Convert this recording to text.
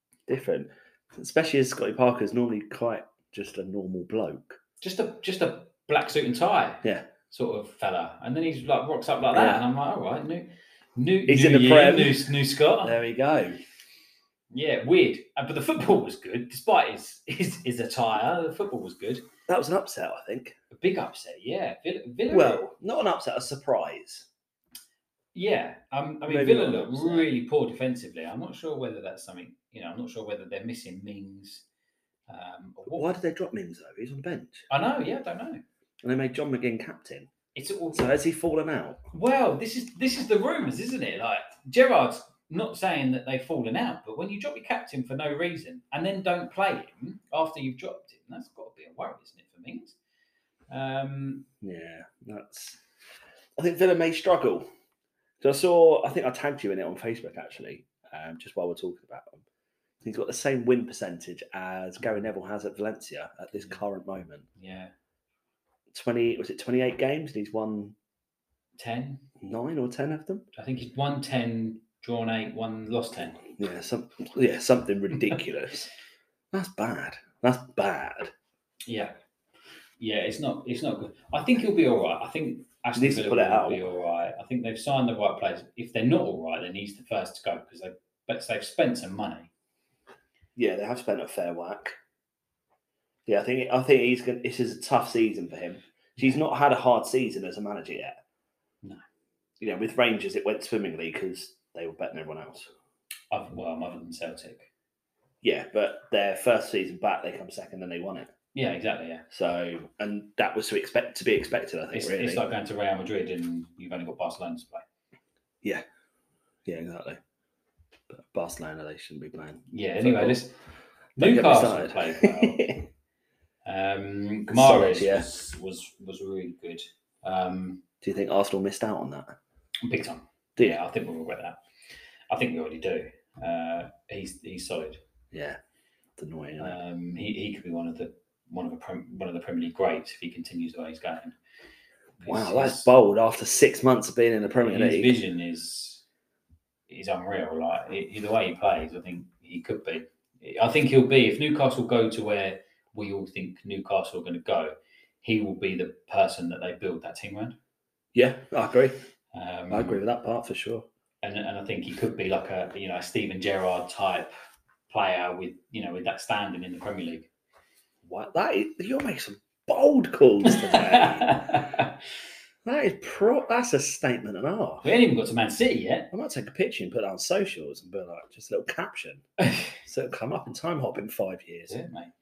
different, especially as Scotty Parker's normally quite just a normal bloke. Just a just a black suit and tie Yeah, sort of fella, and then he's like rocks up like that, Yeah. and I'm like, all right, new, new, He's new in the year, Prem. new, new Scott. there we go. Yeah, weird. Uh, But the football was good, despite his his, his attire. The football was good. That was an upset, I think. A big upset, yeah. Villa, Villa Well, not an upset, a surprise. yeah. Um, I mean, maybe Villa not an looked upset. really poor defensively. I'm not sure whether that's something. You know, I'm not sure whether they're missing Mings. Um, or what. Why did they drop Mims though? He's on the bench, I know. Yeah, I don't know. and they made John McGinn captain. It's all So has he fallen out? Well, this is this is the rumours, isn't it? Like Gerard's not saying that they've fallen out, but when you drop your captain for no reason and then don't play him after you've dropped him, that's got to be a worry, isn't it, for Mings? Um, Yeah, that's. I think Villa may struggle. So I saw. I think I tagged you in it on Facebook actually, um, just while we're talking about him. He's got the same win percentage as Gary Neville has at Valencia at this current moment. yeah, Twenty was it twenty eight games? And he's won ten. nine or ten of them. I think he's won ten, drawn eight, one lost ten. Yeah, some yeah something ridiculous. that's bad. That's bad. Yeah, yeah, it's not it's not good. I think he'll be all right. I think Aston Needs to Villa pull it will be out. all right. I think they've signed the right players. If they're not all right, then he's the first to go because they but they've spent some money. Yeah, they have spent a fair whack. Yeah, I think I think he's going. to This is a tough season for him. He's not had a hard season as a manager yet. No. You know, with Rangers, it went swimmingly because they were better than everyone else. Other, well, other than Celtic. Yeah, but their first season back, they come second and they won it. Yeah, exactly. Yeah, So, and that was to expect to be expected. I think it's, really. it's like going to Real Madrid and you've only got Barcelona to play. yeah, yeah, exactly. But Barcelona, they shouldn't be playing. Yeah. Anyway, football. listen. Don't get me Newcastle started. played well. Um, Solid, Kamara yeah. was, was was really good. Um, Do you think Arsenal missed out on that? big time. Do you? Yeah, I think we'll regret that. I think we already do. Uh, he's he's solid. Yeah, it's annoying. isn't it? Um, he, he could be one of the one of the prem, one of the Premier League greats if he continues the way he's going. Wow, His- that's his- bold after six months of being in the Premier His League. vision is is unreal. Like i- the way he plays, I think he could be. I think he'll be if Newcastle go to where we all think Newcastle are going to go. He will be the person that they build that team around. Yeah, I agree. Um, I agree with that part for sure. and and I think he could be like a you know a Steven Gerrard type player with you know with that standing in the Premier League. What that is, you're making some bold calls today. that is pro. That's a statement and a half. Um, we ain't even got to Man City yet. I might take a picture and put it on socials and be like just a little caption, so it'll come up in time hop in five years Is it, mate?